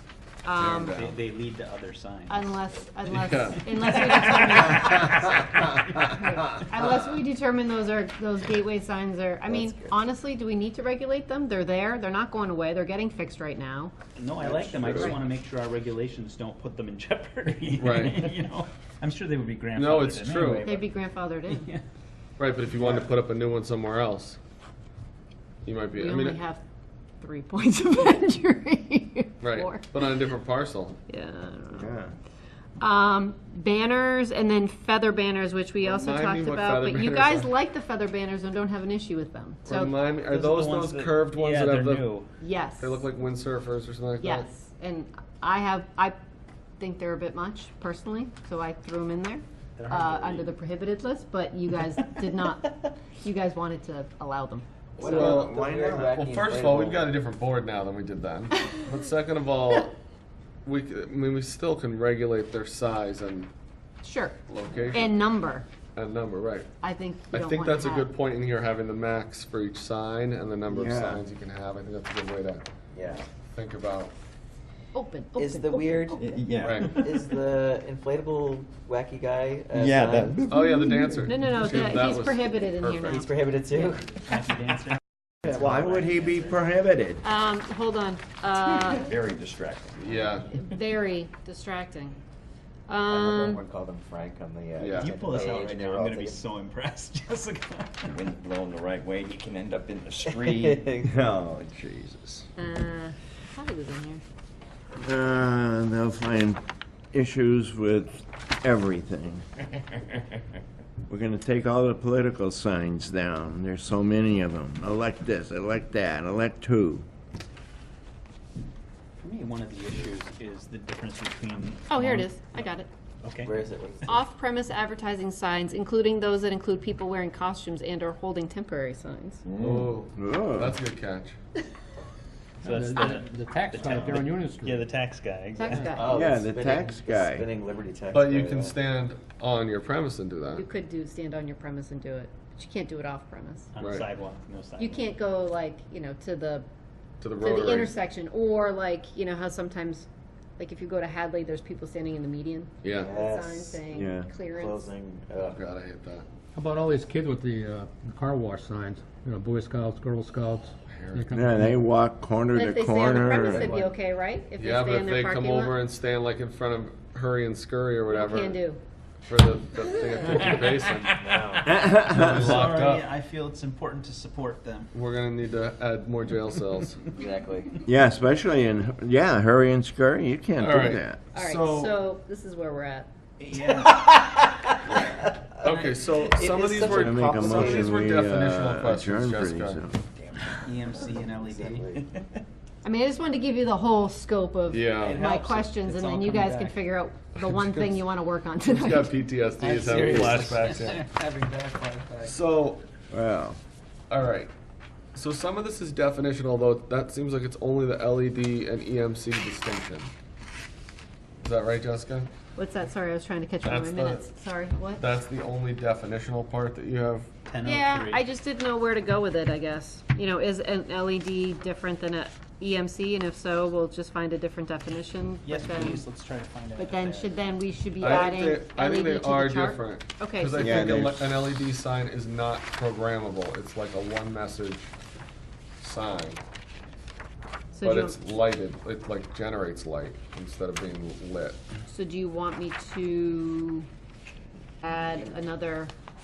Um, Fair They, they lead to other signs. unless, unless, Yeah. unless we determine. Unless we determine those are, those gateway signs are, I mean, honestly, do we need to regulate them? They're there, they're not going away, they're getting fixed right now. No, I like them, I just Right. wanna make sure our regulations don't put them in jeopardy. Right. You know, I'm sure they would be grandfathered in No, it's true. anyway, They'd be grandfathered but- in. Yeah. Right, but if you wanted to put up a new one somewhere else, you might be, We I mean. only have three points of entry. Four. Right, but on a different parcel. Yeah, I don't know. Yeah. Um, banners and then feather banners, which we also Remind me talked what about, feather but you banners guys are. like the feather banners and don't have an issue with them. So, Remind me, are are the those those that- curved ones yeah, that have they're the, new. yes. they look like windsurfers or something like that? Yes, and I have, I think they're a bit much personally, so I threw them in there. They're hard Uh, to under the read. prohibited list, but you guys did not, you guys wanted to allow them. What Well, about the why weird not? wacky Well, first of all, we've inflatable- got a different board now than we did then. But second of all, we, c- I mean, we still can regulate their size and Sure. location And number, and number, right? I think you I don't think want that's to a good have- point in here, having the max for each sign and the number of Yeah. signs you can have. I think that's a good way to Yeah. think about, Open, open, Is the open, weird- open. right? Is the inflatable wacky guy? A Yeah, sign? that- Oh, yeah, the dancer. No, no, no, See, the- that he's was prohibited in here perfect. now. he's prohibited too. Happy dancer. Why would he be prohibited? Um, hold on, uh, Very distracting. Yeah, very distracting. I remember Um, everyone called him Frank on the. Uh, Yeah. You the pull this out page, right and now, they're I'm all gonna be taking- so impressed, Jessica. Wind blowing the right way, he can end up in the street. oh, Jesus. uh, thought he was in here. Uh, they'll find issues with everything. We're gonna take all the political signs down. There's so many of them. Elect this, elect that, elect two. For me, one of the issues is the difference between. Oh, here it long- is, I got it. Okay. Where is it? What is it? Off-premise advertising signs, including those that include people wearing costumes and/or holding temporary signs. oh, Ugh. that's a good catch. So that's the, The tax guy up there on Union Street. yeah, the tax guy. Tax exactly. guy. Oh, Yeah, it's the spinning- tax it's guy. Spinning Liberty tax. But you guy, can yeah. stand on your premise and do You that. could do stand on your premise and do it, but you can't do it off-premise. On the Right. sidewalk, no sidewalk. You can't go like, you know, to the, to To the the rotary. intersection, or like, you know, how sometimes, like if you go to Hadley, there's people standing in the median. Yeah. Oh, with signs Yes. Yeah. saying clearance. Closing. Uh, God, I hate that. How about all these kids with the uh, car wash signs? You know, Boy Scouts, Girl Scouts. that kind of Yeah, thing. they walk corner But if to they stay on the corner. premise, they'd be okay, right? If they Yeah, stay but if in they their come parking over lot. and stand like in front of Hurry and Scurry or whatever. Can do. For the, the thing at Fifty Basin. I'm It's locked sorry, up. I feel it's important to support them. We're gonna need to add more jail cells. exactly. Yeah, especially in, yeah, hurry and scurry, you can't All do right. that. All right, So- so this is where we're at. Yeah. Okay, so some of is these such were, I make a some of these motion, were we definitional uh, questions, adjourn pretty Jessica. soon. EMC E and LED. I mean, I just wanted to give you the whole scope of Yeah. my helps. questions, It's and then all you coming guys can back. figure out the one thing you want to work on He's got tonight. PTSD, he's having serious. flashbacks. yeah. Having backflashbacks. So, Well, all right. So some of this is definitional, though. That seems like it's only the LED and EMC distinction. Is that right, Jessica? What's that? Sorry, I was trying to catch up on my That's the- minutes. Sorry, what? That's the only definitional part that you have. Yeah, I just didn't know where to go with it, I guess. You know, is an LED different than a EMC? And if so, we'll just find a different definition. Yes, but then- please, let's try to find out. But then, should then we should be I adding LED think they, I think they to the are chart? different. Okay, Because so- I Yeah, think a le- there's- an LED sign is not programmable. It's like a one-message sign, So but do you- it's lighted. It like generates light instead of being lit. So do you want me to add another